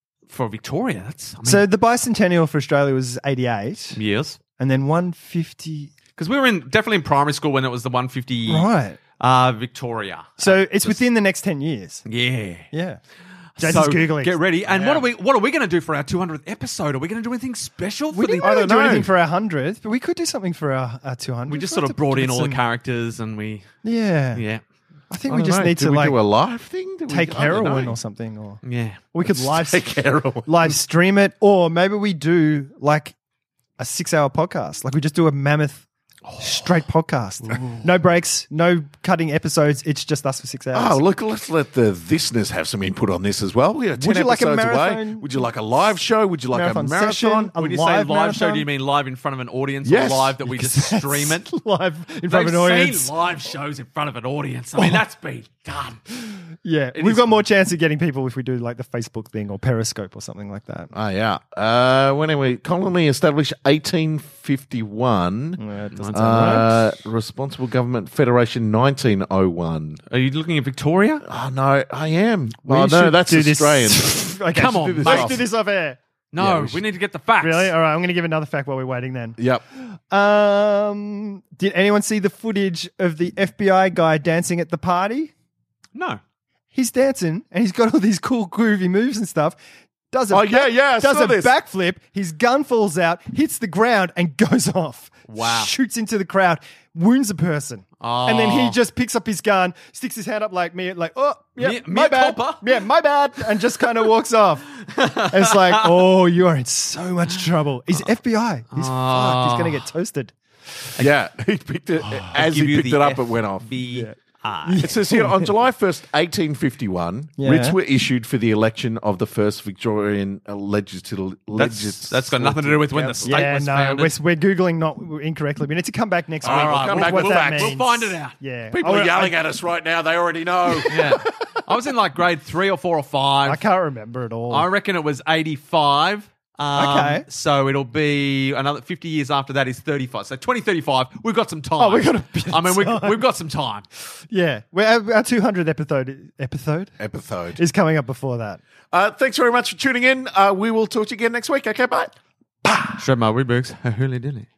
for Victoria, that's I mean, So the bicentennial for Australia was 88, years. and then 150. Because we were in definitely in primary school when it was the 150 Right. uh, Victoria. So it's within the next 10 years. Yeah. Yeah. Jason's so Googling. get ready. And what are we? What are we going to do for our 200th episode? Are we going to do anything special for We the? didn't really don't do know. anything for our 100th, but we could do something for our, our 200. we just sort of brought in all the characters, and we Yeah. yeah I think I we don't just know. need Did to we like do a live thing? Did we- take I don't heroin know. or something, or yeah. we could live Take heroin. live stream it, or maybe we do like a six hour podcast. Like we just do a mammoth straight podcast. No breaks, no cutting episodes. It's just us for six hours. Oh, look, let's let the listeners have some input on this as well. We're 10 you like a episodes away. marathon- Would you like a live show? Would you like Marathon a marathon? session? Um, A When you say live live show, marathon? do you mean live in front of an audience Yes. or live that we just stream it? live in front They've of an audience. seen live shows in front of an audience. I mean, that's been done. Yeah, It we've is- got more chance of getting people if we do like the Facebook thing or Periscope or something like that. Oh, yeah. Uh, when are we? Colony established 1851. Yeah, it doesn't sound Uh, Responsible Government Federation 1901. Are you looking at Victoria? Oh, no, I am. We oh, no, should that's do this- Australian. okay, Come should on, do this mate. let's do this off air. No, Yeah, we we, should- need to get the facts. Really? All right, I'm going to give another fact while we're waiting then. Yep. Um, did anyone see the footage of the FBI guy dancing at the party? No. He's dancing and he's got all these cool groovy moves and stuff. Does a Oh, yeah, yeah, I does saw a this. backflip, his gun falls out, hits the ground and goes off. Wow. Shoots into the crowd, wounds a person. Oh. And then he just picks up his gun, sticks his hand up like me like, "Oh, yeah, Mea- my mea bad." culpa. Yeah, my bad, and just kind of walks off. It's like, "Oh, you are in so much trouble." He's Uh, FBI. He's fucked. He's going to get toasted. Yeah. He picked it Oh, as Give he you picked the it up. It went off. FBI. It says here on July 1st, 1851, Yeah. writs were issued for the election of the first Victorian uh, legislative. That's, that's got nothing to do with when the state yeah, was no, founded. we're, we're googling not incorrectly. We need to come back next All week. right, come with back what with that facts. We'll means. find it out. Yeah, People I- are yelling I, at us right now. They already know. Yeah. I was in like grade three or four or five. I can't remember it all. I reckon it was 85. Um, Okay. So it'll be another 50 years after that is 35. So 2035, we've got some time. Oh, we've got a bit of I mean, we, time. we've got some time. yeah, well, our, our 200th episode episode Episode. is coming up before that. Uh, thanks very much for tuning in. Uh, we will talk to you again next week. Okay, bye. Shred my wee books. Hurley dilly.